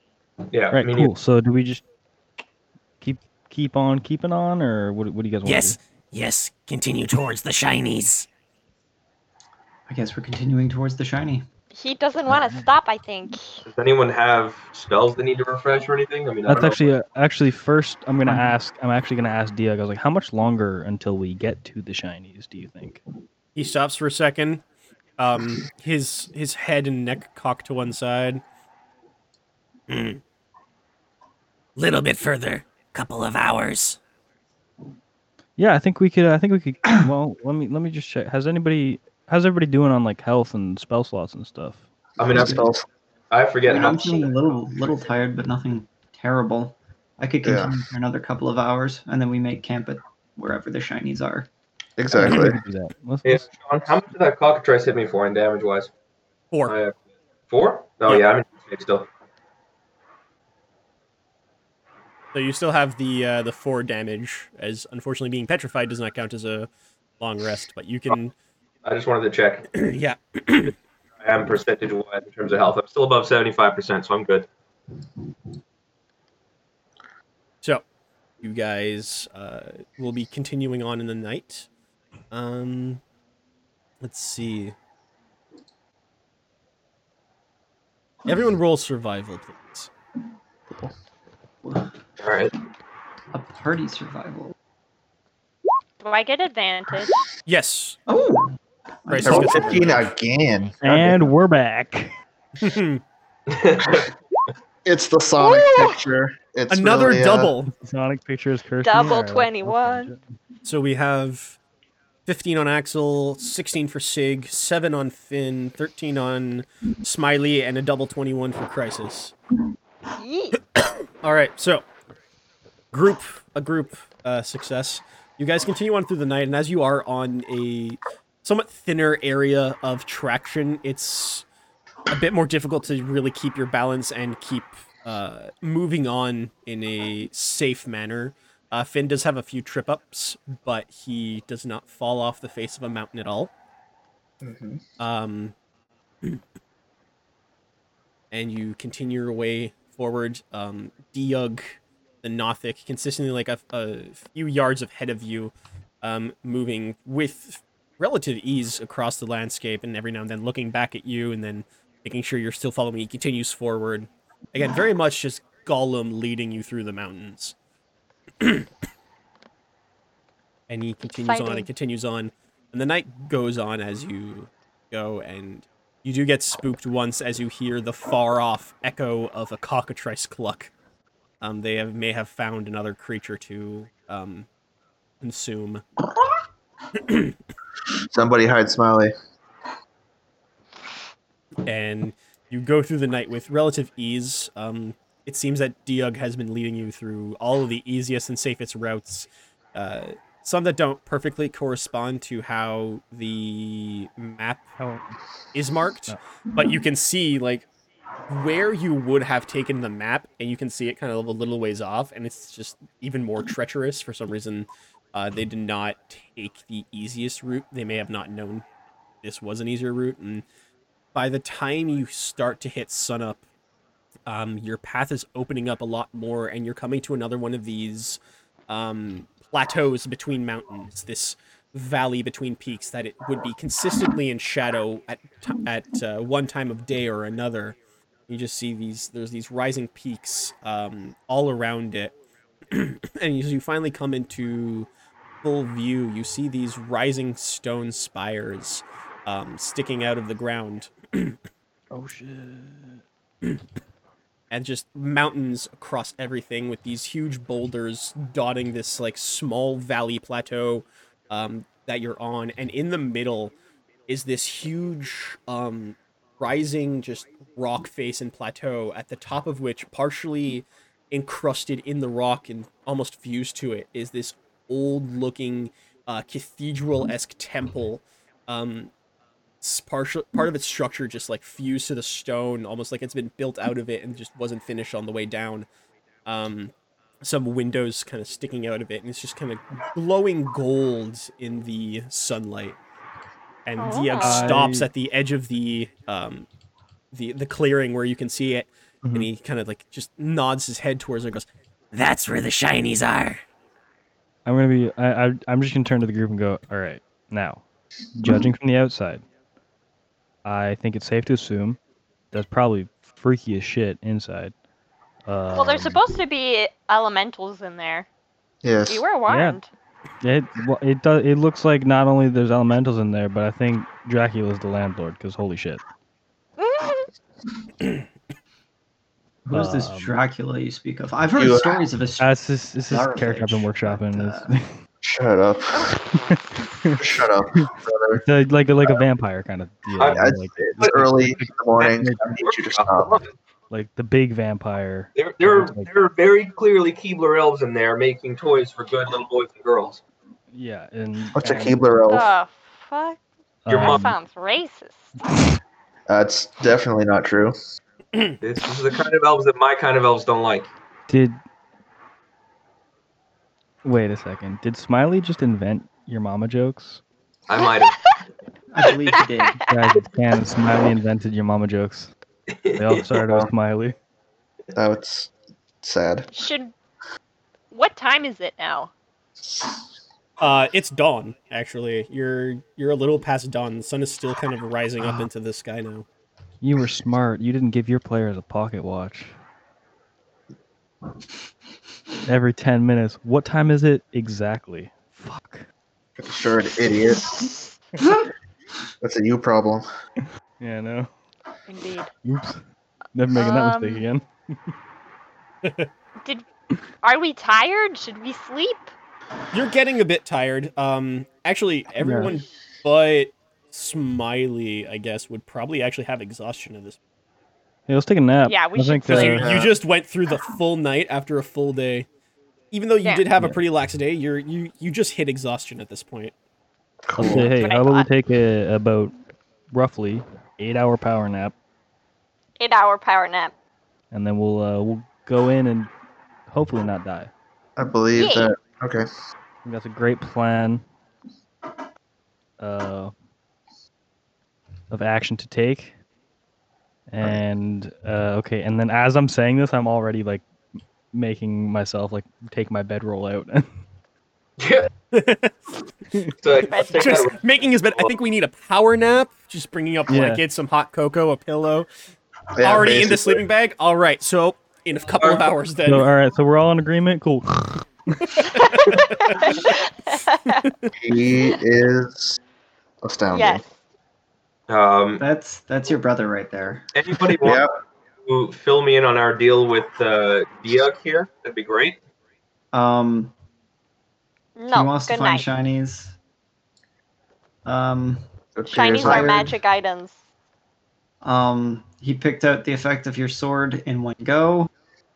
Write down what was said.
Yeah. Right, I mean, cool. So do we just keep keep on keeping on, or what? What do you guys want? Yes, yes. Continue towards the shinies. I guess we're continuing towards the shiny. He doesn't want to stop. I think. Does anyone have spells they need to refresh or anything? I mean, I That's don't actually know. uh, actually first. I'm gonna Mhm. ask. I'm actually gonna ask Diog. I was like, how much longer until we get to the shinies? Do you think? He stops for a second. Um, his his head and neck cocked to one side. Hmm. Little bit further. Couple of hours. Yeah, I think we could. I think we could. well, let me let me just check. Has anybody? How's everybody doing on like health and spell slots and stuff? I mean, I, Spells- I forget I'm how. feeling a little little tired, but nothing terrible. I could Yeah. continue for another couple of hours, and then we make camp at wherever the shinies are. Exactly. We could do that. Let's- Yeah, let's- Sean, how much did that cockatrice hit me for in damage wise? Four. I, four? Oh Yeah. yeah, I'm in good shape still. So you still have the uh, the four damage, as unfortunately being petrified does not count as a long rest, but you can I just wanted to check. yeah I am percentage wise in terms of health. I'm still above seventy five percent, so I'm good. So, you guys uh, will be continuing on in the night. Um, let's see. Everyone roll survival, please. All right. A party survival. Do I get advantage? Yes. Oh, Right, so Roll it's- 15 again. And we're back. It's the Sonic Woo! picture. It's Another really, uh, double. Sonic Pictures cursed. Double Alright, I'll- I'll 21. change it. So we have 15 on Axel, 16 for Sig, 7 on Finn, 13 on Smiley, and a double 21 for Crisis. Yeet. All right, so group a group uh, success. You guys continue on through the night, and as you are on a somewhat thinner area of traction, it's a bit more difficult to really keep your balance and keep uh, moving on in a safe manner. Uh, Finn does have a few trip ups, but he does not fall off the face of a mountain at all. Mhm. Um, and you continue your way forward. Um, Deug, the Nothic, consistently like a, a few yards ahead of you, um, moving with relative ease across the landscape, and every now and then looking back at you, and then making sure you're still following. He continues forward. Again, very much just Gollum leading you through the mountains. and he continues on Exciting. and continues on. And the night goes on as you go, and you do get spooked once as you hear the far off echo of a cockatrice cluck. Um, they have, may have found another creature to um, consume. Somebody hide Smiley. and you go through the night with relative ease. Um, it seems that Diog has been leading you through all of the easiest and safest routes, uh, some that don't perfectly correspond to how the map is marked, Oh. but you can see like where you would have taken the map, and you can see it kind of a little ways off, and it's just even more treacherous for some reason. Uh, they did not take the easiest route. They may have not known this was an easier route, and by the time you start to hit sunup, um, your path is opening up a lot more, and you're coming to another one of these um, plateaus between mountains. This valley between peaks that it would be consistently in shadow at t- at uh, one time of day or another. You just see these there's these rising peaks um, all around it, and as you finally come into full view, you see these rising stone spires um, sticking out of the ground. Oh shit. and just mountains across everything with these huge boulders dotting this like small valley plateau um, that you're on and in the middle is this huge um, rising just rock face and plateau at the top of which partially encrusted in the rock and almost fused to it is this old looking uh, cathedral-esque temple um, s- partial part of its structure just like fused to the stone, almost like it's been built out of it and just wasn't finished on the way down. Um, some windows kind of sticking out of it, and it's just kind of glowing gold in the sunlight. And Oh. Diag stops I- at the edge of the um, the the clearing where you can see it, and he kind of like just nods his head towards it and goes, That's where the shinies are. I'm gonna be. I, I I'm just gonna turn to the group and go. All right, now, judging from the outside, I think it's safe to assume that's probably freaky as shit inside. Um, well, there's supposed to be elementals in there. Yes. You were warned. It well, it does. It looks like not only there's elementals in there, but I think Dracula's the landlord. Cause holy shit. Who's this Um, Dracula you speak of? I've heard You- stories of a s- Uh, it's this this is Our character I've been village, but, workshopping. uh, It's- Shut up. Shut up, brother. It's like like a, like a vampire kind of deal. I- you know, I- like, It's early in the morning. Like- I need you to stop. like the big vampire. There, there, are, there are very clearly Keebler elves in there making toys for good little boys and girls. Yeah, and What's a and, uh, Keebler elf? The fuck? Your That mom. sounds racist. That's definitely not true. This, this is the kind of elves that my kind of elves don't like. Did wait a second? Did Smiley just invent your mama jokes? I might have. I believe he did. Guys, it's canon. Smiley invented your mama jokes. They all started with Smiley. That's sad. Should. What time is it now? Uh, it's dawn. Actually, you're you're a little past dawn. The sun is still kind of rising up into the sky now. You were smart. You didn't give your players a pocket watch. Every ten minutes. What time is it exactly? Fuck. Sure, an idiot. That's a you problem. Yeah, no. Indeed. Oops. Never making that mistake Um, again. Did are we tired? Should we sleep? You're getting a bit tired. Um, actually, everyone but Smiley, I guess, would probably actually have exhaustion at this. Hey, let's take a nap. Yeah, we I should think, So you, uh, Yeah. you just went through the full night after a full day. Even though you Yeah. did have a Yeah. pretty lax day, you're you you just hit exhaustion at this point. let's say, hey, That's what I how about we thought. take a, about roughly eight hour power nap, Eight hour power nap. and then we'll uh, we'll go in and hopefully not die. I believe Yay. that. Okay. I think that's a great plan uh, of action to take. And uh, okay, and then as I'm saying this, I'm already like making myself like take my bedroll out. Yeah. so like, I'll take Just that with- making his bed. I think we need a power nap. Just bringing up Yeah. blankets, some hot cocoa, a pillow. Yeah, Already in the basically. sleeping bag. All right, so in a couple of hours then. so, all right, so we're all in agreement. Cool. He is astounding. yes. um, That's that's your brother right there. anybody want Yep. to fill me in on our deal with uh, Diok here? That'd be great. Um, he No. wants to Good find night. shinies. Um, It Shinies appears are like- magic items. um, he picked out the effect of your sword in one go.